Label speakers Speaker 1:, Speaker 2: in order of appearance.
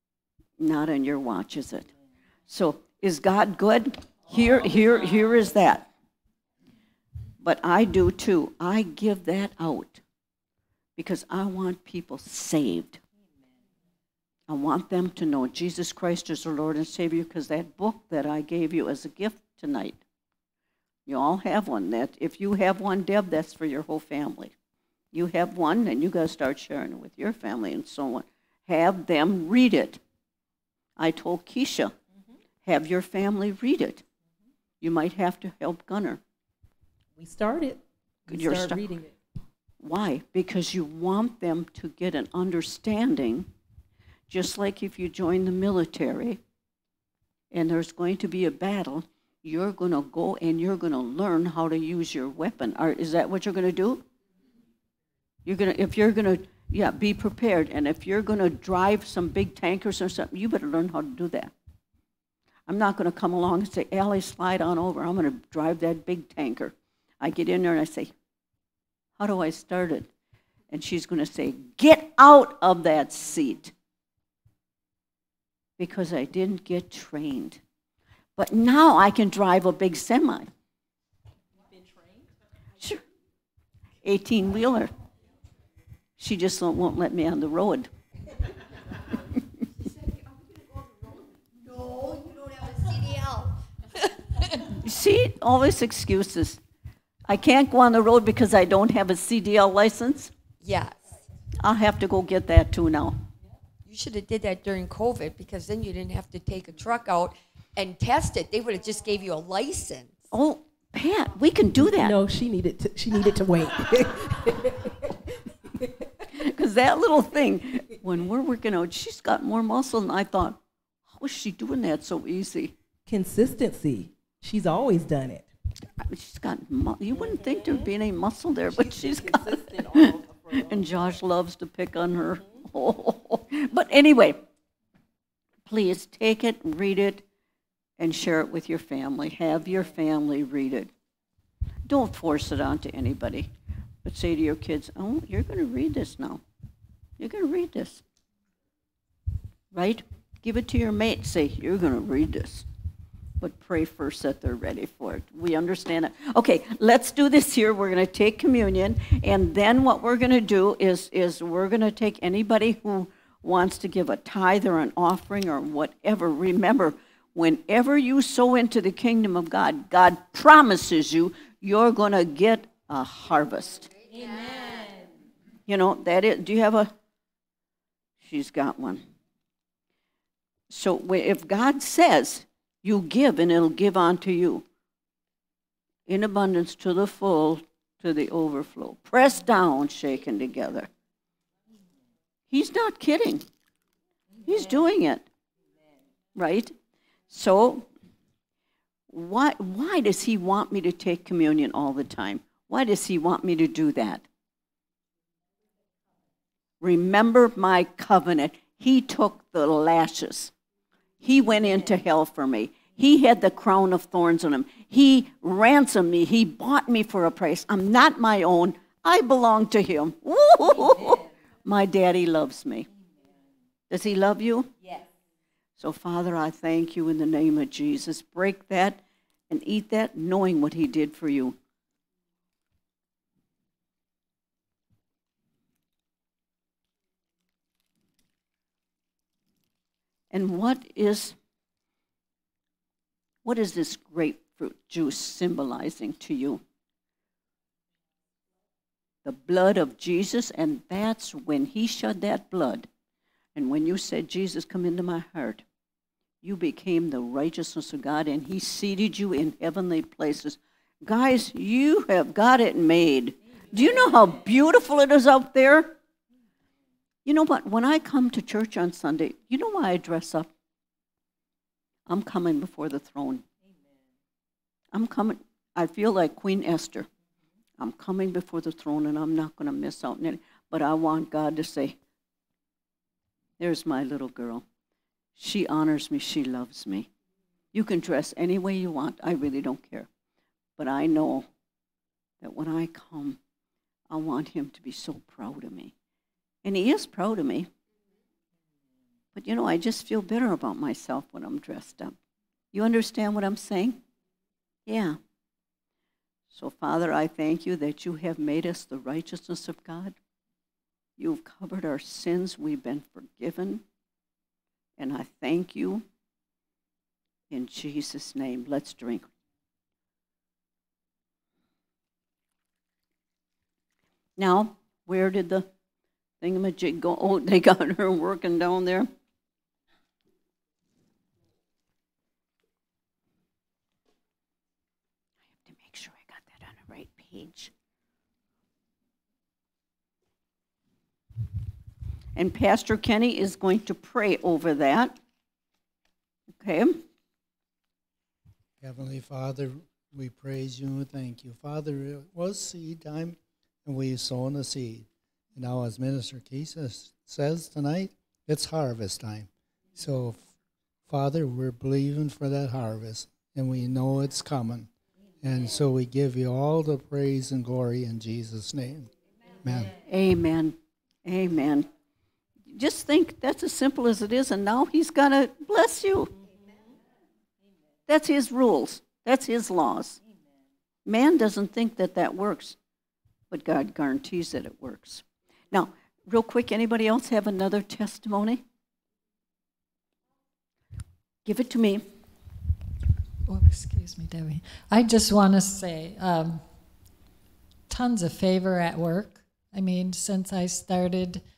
Speaker 1: Not on your watch, is it? So is God good? Here, here, here is that. But I do too. I give that out because I want people saved. I want them to know Jesus Christ is their Lord and Savior because that book that I gave you as a gift tonight, you all have one. That if you have one, Deb, that's for your whole family. You have one, and you got to start sharing it with your family and so on. Have them read it. I told Keisha, mm-hmm. have your family read it. You might have to help Gunner.
Speaker 2: We started. We
Speaker 1: You're
Speaker 2: started
Speaker 1: sta-
Speaker 2: reading it.
Speaker 1: Why? Because you want them to get an understanding, just like if you join the military and there's going to be a battle, you're going to go and you're going to learn how to use your weapon. Are, is that what you're going to do? You're going to, if you're going to, yeah, be prepared. And if you're going to drive some big tankers or something, you better learn how to do that. I'm not going to come along and say, Allie, slide on over. I'm going to drive that big tanker. I get in there and I say, how do I start it? And she's going to say, Get out of that seat. Because I didn't get trained. But now I can drive a big semi. Been trained? Sure. 18 wheeler. She just won't- won't let me on the road.
Speaker 3: No, you don't have a CDL.
Speaker 1: See, always excuses. I can't go on the road because I don't have a CDL license.
Speaker 3: Yes.
Speaker 1: I'll have to go get that too now.
Speaker 3: You should have did that during COVID because then you didn't have to take a truck out and test it. They would have just gave you a license.
Speaker 1: Oh, Pat, we can do that.
Speaker 2: No, she needed to. She needed to wait.
Speaker 1: Because that little thing, when we're working out, she's got more muscle. than I thought, how is she doing that so easy?
Speaker 2: Consistency. She's always done it.
Speaker 1: I mean, She's got, mu- you wouldn't think there'd be any muscle there, but she's got. And Josh loves to pick on her. But anyway, please take it, read it, and share it with your family. Have your family read it. Don't force it onto anybody, but say to your kids, oh, you're going to read this now. You're going to read this. Right? Give it to your mate. Say, you're going to read this. But pray first that they're ready for it. We understand it. Okay, let's do this here. We're going to take communion, and then what we're going to do is, is we're going to take anybody who wants to give a tithe or an offering or whatever. Remember, whenever you sow into the kingdom of God, God promises you you're going to get a harvest. Amen. You know, that is, do you have a? She's got one. So if God says, you give and it'll give unto you in abundance to the full, to the overflow. Pressed down, shaken together. He's not kidding. He's doing it. Right? So, why, why does he want me to take communion all the time? Why does he want me to do that? Remember my covenant. He took the lashes. He went into hell for me. He had the crown of thorns on him. He ransomed me. He bought me for a price. I'm not my own. I belong to him. My daddy loves me. Does he love you? Yes. So, Father, I thank you in the name of Jesus. Break that and eat that knowing what he did for you. And what is what is this grapefruit juice symbolizing to you? The blood of Jesus, and that's when he shed that blood. And when you said, Jesus, come into my heart, you became the righteousness of God, and he seated you in heavenly places. Guys, you have got it made. Do you know how beautiful it is out there? You know what? When I come to church on Sunday, you know why I dress up? I'm coming before the throne. I'm coming. I feel like Queen Esther. I'm coming before the throne and I'm not going to miss out on any. But I want God to say, There's my little girl. She honors me. She loves me. You can dress any way you want. I really don't care. But I know that when I come, I want him to be so proud of me. And he is proud of me. But you know, I just feel bitter about myself when I'm dressed up. You understand what I'm saying? Yeah. So, Father, I thank you that you have made us the righteousness of God. You've covered our sins. We've been forgiven. And I thank you in Jesus' name. Let's drink. Now, where did the thingamajig? Oh, they got her working down there. I have to make sure I got that on the right page. And Pastor Kenny is going to pray over that. Okay?
Speaker 4: Heavenly Father, we praise you and thank you. Father, it was seed time, and we sown a seed. Now, as Minister Keith says tonight, it's harvest time. So, Father, we're believing for that harvest, and we know it's coming. And so we give you all the praise and glory in Jesus' name. Amen.
Speaker 1: Amen. Amen. Just think that's as simple as it is, and now he's going to bless you. That's his rules, that's his laws. Man doesn't think that that works, but God guarantees that it works. Now, real quick, anybody else have another testimony? Give it to me.
Speaker 5: Oh, excuse me, Debbie. I just want to say um, tons of favor at work. I mean, since I started,